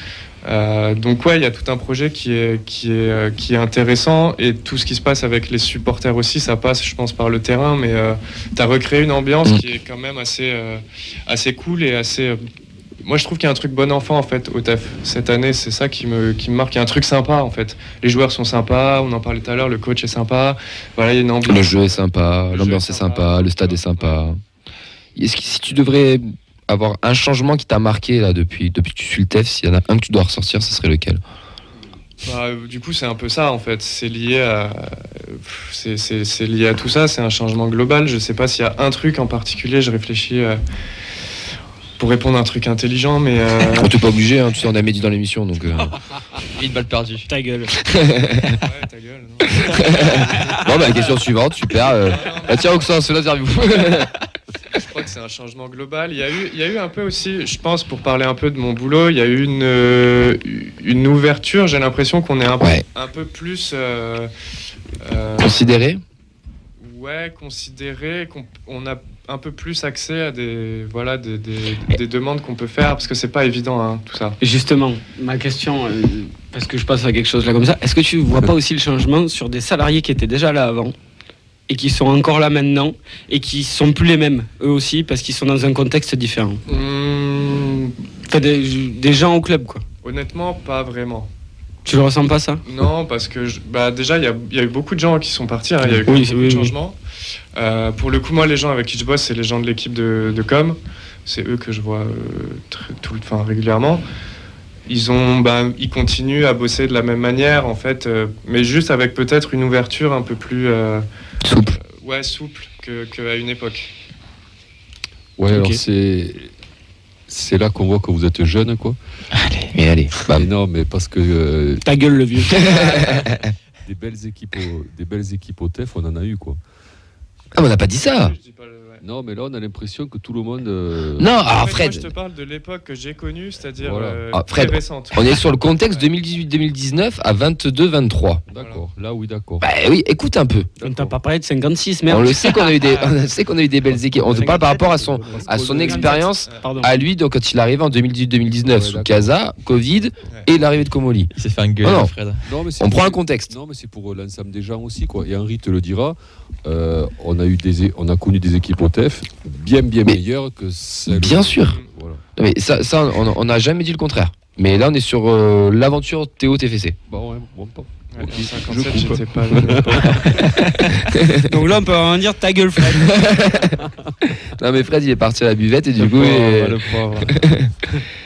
Euh, donc ouais, il y a tout un projet qui est, qui, est, euh, qui est intéressant et tout ce qui se passe avec les supporters aussi, ça passe, je pense, par le terrain, mais euh, tu as recréé une ambiance Mm. qui est quand même assez, euh, assez cool et assez... euh, moi, je trouve qu'il y a un truc bon enfant en fait au TAF cette année. C'est ça qui me, qui me marque. Il y a un truc sympa en fait. Les joueurs sont sympas. On en parlait tout à l'heure. Le coach est sympa. Voilà, il y a une ambiance. Le jeu est sympa, Le l'ambiance jeu est sympa, le stade est sympa. Est-ce que si tu devrais avoir un changement qui t'a marqué là depuis, depuis que tu suis le TEF, s'il y en a un que tu dois ressortir, ce serait lequel Euh. Bah, euh, du coup, c'est un peu ça en fait. C'est lié à, pff, c'est, c'est- c'est lié à tout ça. C'est un changement global. Je sais pas s'il y a un truc en particulier. Je réfléchis euh, pour répondre à un truc intelligent, mais euh, On t'es pas obligé, hein, tu sais, on a midi dans l'émission, donc euh, Une balle perdue. Ta gueule. ouais, ta gueule, non. Bon, bah, question suivante, super. euh. Ah, tiens, Oxen, c'est l'interview. je crois que c'est un changement global. Il y, a eu, il y a eu un peu aussi, je pense, pour parler un peu de mon boulot, il y a eu une, euh, une ouverture. J'ai l'impression qu'on est un, peu- Ouais. un peu plus. euh, euh, Considéré ouais, considéré, qu'on on a un peu plus accès à des, voilà, des, des- des demandes qu'on peut faire, parce que c'est pas évident, hein, tout ça. Justement, ma question, euh, parce que je passe à quelque chose là comme ça, est-ce que tu vois pas aussi le changement sur des salariés qui étaient déjà là avant et qui sont encore là maintenant et qui sont plus les mêmes eux aussi parce qu'ils sont dans un contexte différent Hum, T'as des, des gens au club quoi. honnêtement, pas vraiment. Tu le ressens pas ça Non, parce que je- bah, déjà, il y a, il y a eu beaucoup de gens qui sont partis, hein, il y a eu Oui, beaucoup oui, de oui. changements. Euh, pour le coup, moi, les gens avec qui je bosse, c'est les gens de l'équipe de, de com. C'est eux que je vois euh, très- tout, le- enfin, régulièrement. Ils, ont, bah, ils continuent à bosser de la même manière, en fait, euh, mais juste avec peut-être une ouverture un peu plus euh, Souple. ouais, souple qu'à une époque. Ouais, Ok. alors c'est. C'est là qu'on voit que vous êtes jeune, quoi. Mais allez, bam. Mais non, mais parce que euh, Ta gueule le vieux. des, belles équipes au, des belles équipes au TEF, on en a eu, quoi. Ah, mais on n'a pas dit ça Je dis pas le- ouais. Non, mais là, on a l'impression que tout le monde. euh, Non, alors En fait, Moi, je Ah, Fred, te parle de l'époque que j'ai connue, c'est-à-dire Voilà. euh, Ah, très Fred, récente. on est sur le contexte 2018-2019 à 22-23. D'accord, là, oui, d'accord. Bah oui, écoute un peu. On t'a pas parlé de 56 On merde. le sait qu'on a eu des, on sait qu'on a eu des belles équipes. On te parle par rapport à son, Parce à qu'on son est- expérience euh, Ah, Pardon. à lui donc, quand il arrivait en 2018-2019 Ouais, sous d'accord. Casa, Covid et l'arrivée de Comoli. Il s'est fait engueuler, Oh non. Fred. Non, mais c'est On prend pour- un contexte. Non, mais c'est pour euh, l'ensemble des gens aussi, quoi. Et Henri te le dira, euh, on, a eu des, é- on a connu des équipes au TEF bien, bien Mais- meilleures que celles. Bien sûr. Voilà. Non, mais ça, ça, on on n'a jamais dit le contraire. Mais là, on est sur euh, l'aventure Théo TFC. Bon, Bah, ouais, bon, pas. Ouais, en Ok, je 57, coupe. j'étais pas à une époque. Donc là on peut en dire ta gueule Fred. Non, mais Fred, il est parti à la buvette et du Oh, coup. Ah, pauvre, il-